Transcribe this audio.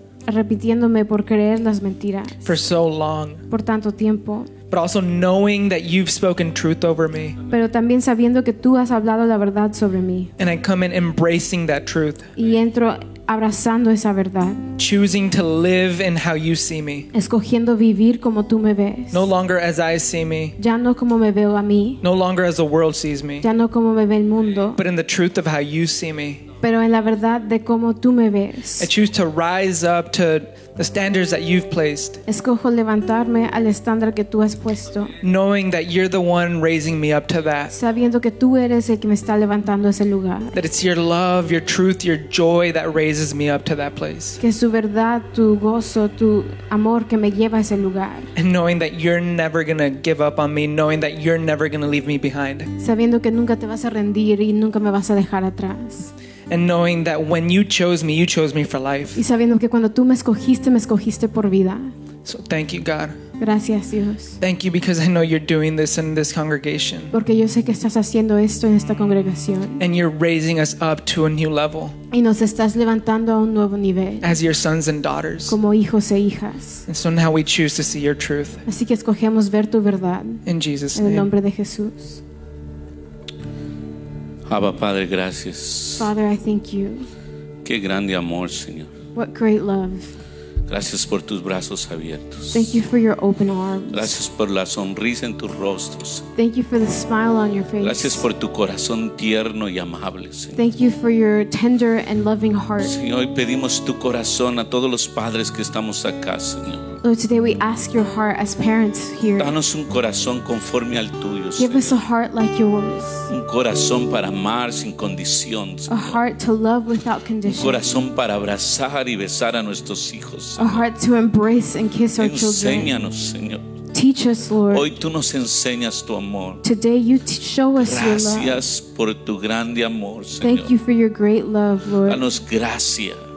arrepintiéndome por creer las mentiras for so long, por tanto tiempo, but also knowing that you've spoken truth over me. pero también sabiendo que tú has hablado la verdad sobre mí And I come in embracing that truth, y entro abrazando esa verdad. choosing to live in how you see me, escogiendo vivir como tú me ves, no longer as I see me, ya no como me veo a mí, no longer as the world sees me, ya no como me ve el mundo, but in the truth of how you see me. pero en la verdad de cómo tú me I ves. choose to rise up to the standards that you've placed, Escojo levantarme al estándar que tú has puesto, knowing that you're the one raising me up to that. sabiendo que tú eres el que me está levantando a ese lugar, That it's your love, your truth, your joy that raises me up to that place. que es su verdad, tu gozo, tu amor que me lleva a ese lugar, And knowing that you're never gonna give up on me, knowing that you're never gonna leave me behind, sabiendo que nunca te vas a rendir y nunca me vas a dejar atrás, and knowing that when you chose me, you chose me for life. y sabiendo que cuando tú me escogiste, me escogiste por vida. So thank you, God. Gracias Dios, Thank you because I know you're doing this in this congregation, porque yo sé que estás haciendo esto en esta congregación. and you're raising us up to a new level y nos estás levantando a un nuevo nivel as your sons and daughters. como hijos e hijas. And so now we choose to see your truth Así que escogemos ver tu verdad in Jesus' en el name. nombre de Jesús. Abba Padre, gracias. Father, I thank you. Qué grande amor, Señor. What great love. Gracias por tus brazos abiertos. Thank you for your open arms. Gracias por la sonrisa en tus rostros. Thank you for the smile on your face. Gracias por tu corazón tierno y amable, Señor. Thank you for your tender and loving heart. Señor, hoy pedimos tu corazón a todos los padres que estamos acá, Señor. Lord, today we ask your heart as parents here. Danos un corazón conforme al tuyo, Give Señor. us a heart like yours, Un corazón para amar sin condición, a Señor. heart to love without Un condition, corazón para abrazar y besar a nuestros hijos. a heart to embrace and kiss our Oh, children. Enséñanos, Señor. Teach us, Lord. Hoy tú nos enseñas tu amor. Today you t- show us your love. Gracias por tu grande amor, Señor. Pues Thank you for your great love, Lord. Danos gracia